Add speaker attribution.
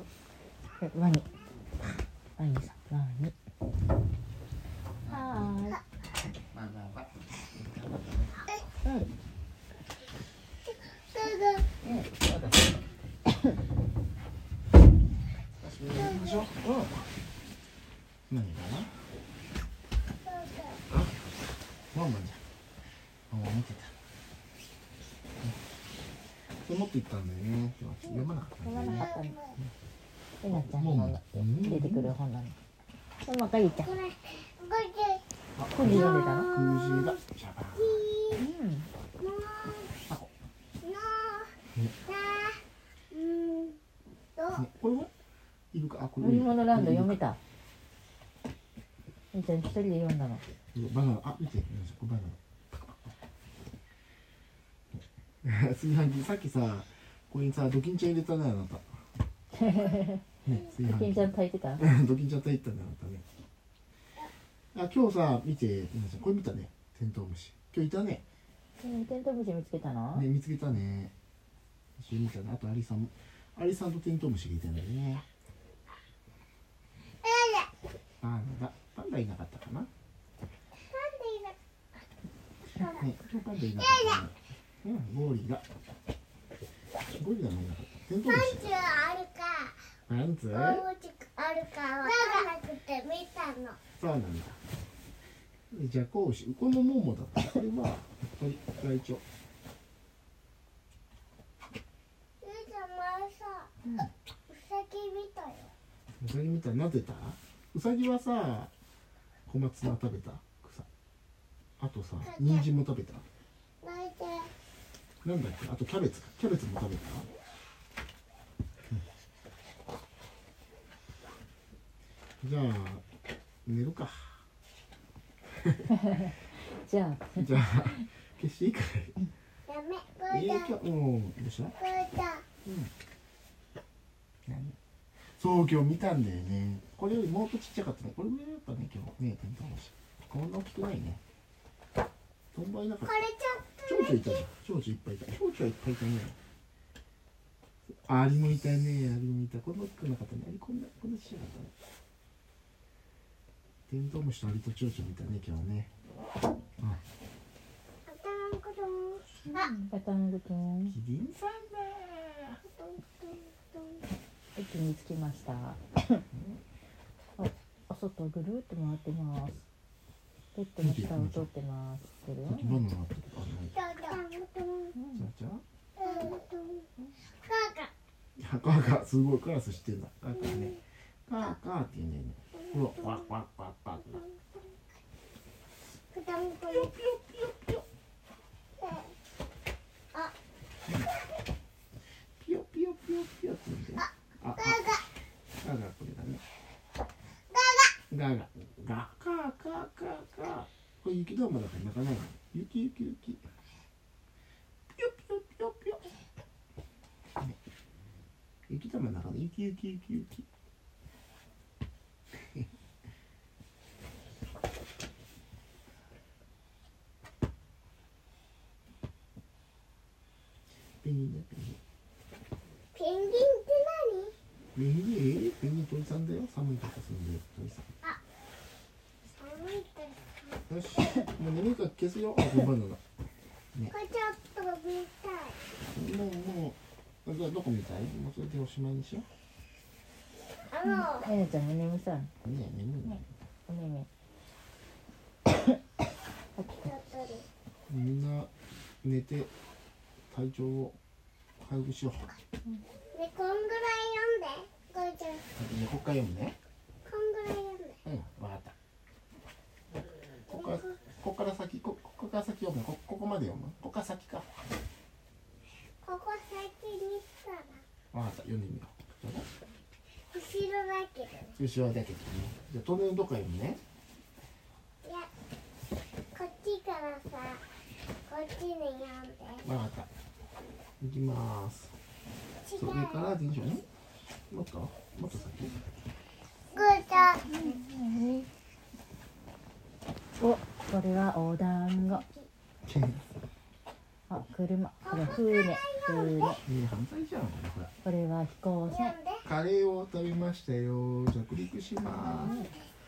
Speaker 1: えワニワニさんワニは
Speaker 2: まあまあまあ
Speaker 1: ーいうん
Speaker 2: うんそうだ私もやりましょううん何かなあワンワンじゃんワンワン見てたうんで持って行ったんだよね今日読まなかったんだよ
Speaker 1: 読まなか
Speaker 2: ね
Speaker 1: ったねレナちゃんの本の
Speaker 2: うん
Speaker 1: 出てくる本なのそのまかりちゃん
Speaker 2: あ
Speaker 1: コギ読んでたの
Speaker 2: クジラジャバー
Speaker 1: うん
Speaker 2: ねこれはいるかあこれ
Speaker 1: 乗り物ランド読めたみーちゃん一人で読んだの
Speaker 2: バナナあ見てこれバナナ炊飯器さっきさここにさドキンちゃん入れたねあなたね炊
Speaker 1: ケンちゃん
Speaker 2: 飯
Speaker 1: 炊いてた
Speaker 2: 器ドキンちゃん炊いたねあなたねあ今日さ見て皆さんこれ見たねテントウムシ今日いたね
Speaker 1: うんテントウムシ見つけたの
Speaker 2: ね見つけたね一緒に見たねあとアリさんもアリさんとテントウムシがいたんだよねパンダパンダいなかったかなね、今日パンダいなかったねうん、ゴリラゴリラもいなかったテントウムシなんつそうなんだでじゃこうしこれもモンモだったこれは鳥ライチョウウサギみたいなってたウサギはさ小松菜食べた草あとさ人参も食べたなんだっけあとキャベツかキャベツも食べたうんじゃあ寝るか
Speaker 1: じゃあ
Speaker 2: じゃあ消していいかいいや今日うんどうしたそう今日見たんだよねこれよりもっとちっちゃかったねこれ上だったね今日ねテントウムシこんな大きくないねとんばいなかった蝶々いたじゃん蝶々いっぱいいた蝶々はいっぱいいたねアリもいたねアリもいたこんな大きくなかったねアリこんなこんなちっちゃかったねテントウムシとアリと蝶々見たね今日はね
Speaker 1: パターンルくん
Speaker 2: キリンさんだ
Speaker 1: 駅に着きましたおお外をぐるーっと回ってますベッドの下を通ってます知ってる
Speaker 2: さっきバナナあったけどあないじゃあじゃあいやカーカーすごいクラスしてんだカーカーねカーカーって言うんだよねほらワッワッワッワッってなピヨピヨピヨピヨって言うんだよああガーガーこれだねガーガーガーガーガーガーガーこれ雪だるまだから泣かないの雪雪雪ピヨピヨピヨピヨね雪だるまだから雪雪雪雪ペンギンだペンギン
Speaker 3: ペンギンって何
Speaker 2: ペンギンペンギン鳥さんだよ寒いとこ住んでる鳥さん
Speaker 3: 寒いから
Speaker 2: よし、もう眠いから消すよ。あ、これバナナ。も、
Speaker 3: これちょっと見たいう
Speaker 2: もう、じゃあどこみたいもうそれでおしまいにしよ
Speaker 3: あの
Speaker 1: えなちゃんも眠そう
Speaker 2: う。ねえ、眠いね。
Speaker 1: おねめ
Speaker 3: ちょっとで
Speaker 2: みんな、寝て、体調を回復しよう。
Speaker 3: ねこんぐらい読んでこれちゃん
Speaker 2: ね、こっから読むね。
Speaker 3: こんぐらい読んで
Speaker 2: うん、わかった。こっから、こっから先、こ、ここから先読む。こ、ここまで読む。こっから先か。わ
Speaker 3: ここ先にしたら
Speaker 2: かった、読んでみよう。じゃあ
Speaker 3: 後ろだけどね
Speaker 2: 後ろだけどね。じゃあ、トンネルのどこ読むね。
Speaker 3: いやこっちからさこっちに読んで
Speaker 2: わかった。いきます。
Speaker 3: 違
Speaker 2: そうれから、電車ね。もっと、もっと先。
Speaker 3: グーちゃん
Speaker 1: お、これはお団子あ、車、これ船、船
Speaker 2: えー、反対じゃん、これ、ほら。
Speaker 1: ここれは飛行船
Speaker 3: なんで
Speaker 2: カレーを食べましたよ着陸します